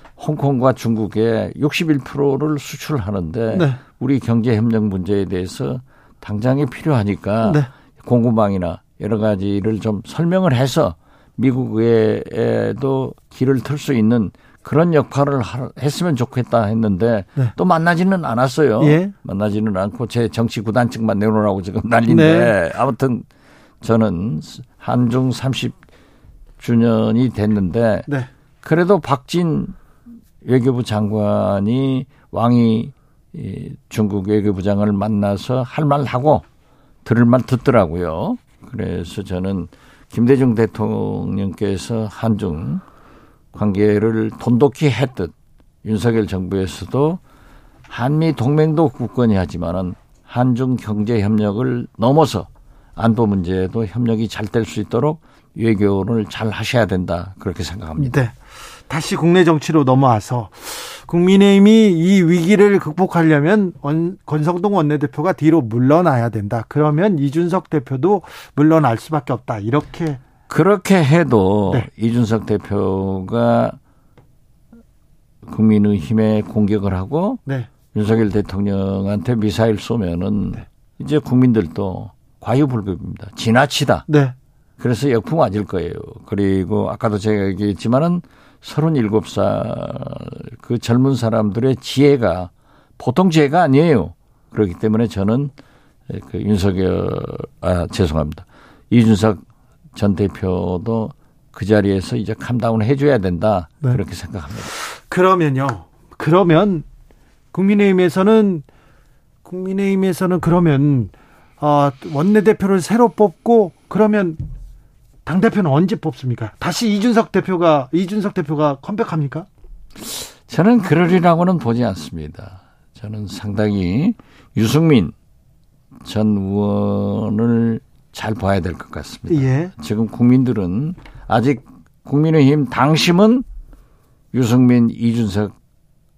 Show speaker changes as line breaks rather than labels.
홍콩과 중국의 61%를 수출하는데
네.
우리 경제 협력 문제에 대해서 당장이 필요하니까
네.
공급망이나 여러 가지를 좀 설명을 해서 미국에도 길을 틀 수 있는 그런 역할을 하- 했으면 좋겠다 했는데
네.
또 만나지는 않았어요.
예.
만나지는 않고 제 정치 구단증만 내놓으라고 지금
네.
난리인데 아무튼 저는 한중 30주년이 됐는데
네.
그래도 박진 외교부 장관이 왕이 이 중국 외교부장을 만나서 할 말 하고 들을 말 듣더라고요. 그래서 저는 김대중 대통령께서 한중 관계를 돈독히 했듯 윤석열 정부에서도 한미 동맹도 굳건히 하지만은 한중 경제 협력을 넘어서 안보 문제에도 협력이 잘 될 수 있도록 외교를 잘 하셔야 된다 그렇게 생각합니다.
네. 다시 국내 정치로 넘어와서 국민의힘이 이 위기를 극복하려면 원- 권성동 원내대표가 뒤로 물러나야 된다. 그러면 이준석 대표도 물러날 수밖에 없다. 이렇게
그렇게 해도
네.
이준석 대표가 국민의힘에 공격을 하고
네.
윤석열 대통령한테 미사일 쏘면은 이제 국민들도 과유불급입니다. 지나치다.
네.
그래서 역풍 맞을 거예요. 그리고 아까도 제가 얘기했지만은 37살 그 젊은 사람들의 지혜가 보통 지혜가 아니에요. 그렇기 때문에 저는 그 윤석열 아 죄송합니다. 이준석 전 대표도 그 자리에서 이제 캄다운 해줘야 된다
네.
그렇게 생각합니다.
그러면요. 그러면 국민의힘에서는 국민의힘에서는 그러면 어, 원내대표를 새로 뽑고 그러면 당 대표는 언제 뽑습니까? 다시 이준석 대표가 이준석 대표가 컴백합니까?
저는 그러리라고는 보지 않습니다. 저는 상당히 유승민 전 의원을 잘 봐야 될 것 같습니다.
예.
지금 국민들은 아직 국민의힘 당심은 유승민, 이준석이